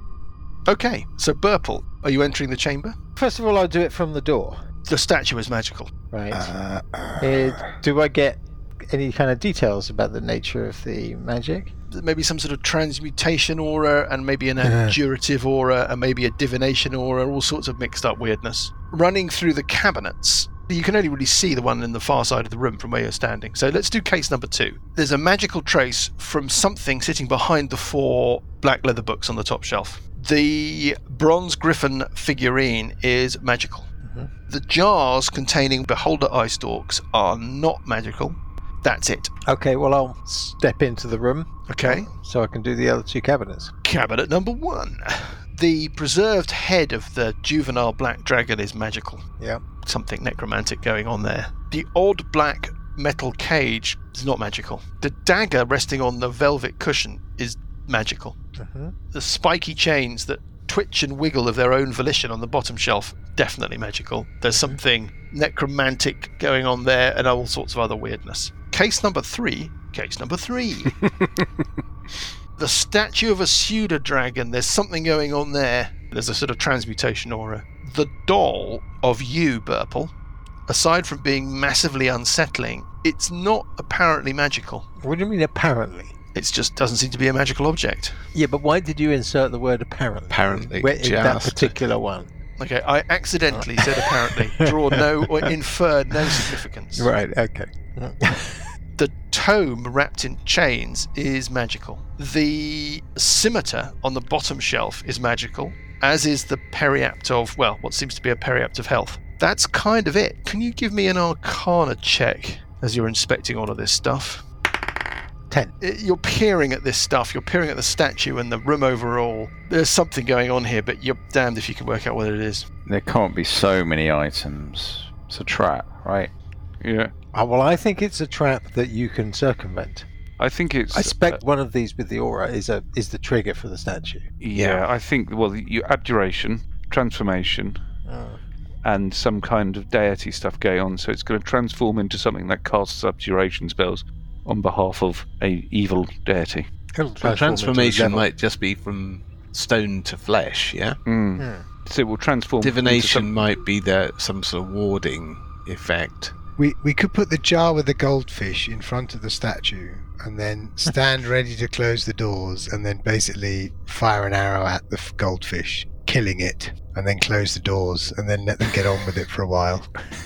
Okay, so Burple, are you entering the chamber? First of all, I'll do it from the door. The statue is magical. Right. Uh, do I get any kind of details about the nature of the magic? Maybe some sort of transmutation aura, and maybe an abjurative aura, and maybe a divination aura, all sorts of mixed up weirdness. Running through the cabinets, you can only really see the one in the far side of the room from where you're standing. So let's do case number two. There's a magical trace from something sitting behind the four black leather books on the top shelf. The bronze griffin figurine is magical. The jars containing beholder eye stalks are not magical. That's it. Okay, well, I'll step into the room Okay. so I can do the other two cabinets. Cabinet number one. The preserved head of the juvenile black dragon is magical. Yeah. Something necromantic going on there. The odd black metal cage is not magical. The dagger resting on the velvet cushion is magical. Mhm. The spiky chains that twitch and wiggle of their own volition on the bottom shelf, definitely magical. There's something necromantic going on there and all sorts of other weirdness. Case number three. Case number three the statue of a pseudo dragon. There's something going on there. There's a sort of transmutation aura. The doll of you, Burple, aside from being massively unsettling, it's not apparently magical. What do you mean, apparently? It just doesn't seem to be a magical object. Yeah, but why did you insert the word apparently? Apparently, Where- in that just. particular one. Okay, I accidentally said apparently. Draw no or infer no significance. Right, okay. The tome wrapped in chains is magical. The scimitar on the bottom shelf is magical, as is the periapt of, well, what seems to be a periapt of health. That's kind of it. Can you give me an arcana check as you're inspecting all of this stuff? Ten. It- You're peering at this stuff, you're peering at the statue and the room overall. There's something going on here, but you're damned if you can work out what it is. There can't be so many items. It's a trap, right? Yeah. Ah, well, I think it's a trap that you can circumvent. uh, I think it's. uh, I suspect one of these with the aura is a is the trigger for the statue. Yeah, I think well, you abjuration, transformation, Uh, and some kind of deity stuff going on. So it's going to transform into something that casts abjuration spells on behalf of a evil deity. It'll transform into a The transformation devil. might just be from stone to flesh, yeah? Mm. So it will transform. into Divination some- might be the, some sort of warding effect. We, we could put the jar with the goldfish in front of the statue and then stand ready to close the doors and then basically fire an arrow at the f- goldfish, killing it, and then close the doors and then let them get on with it for a while.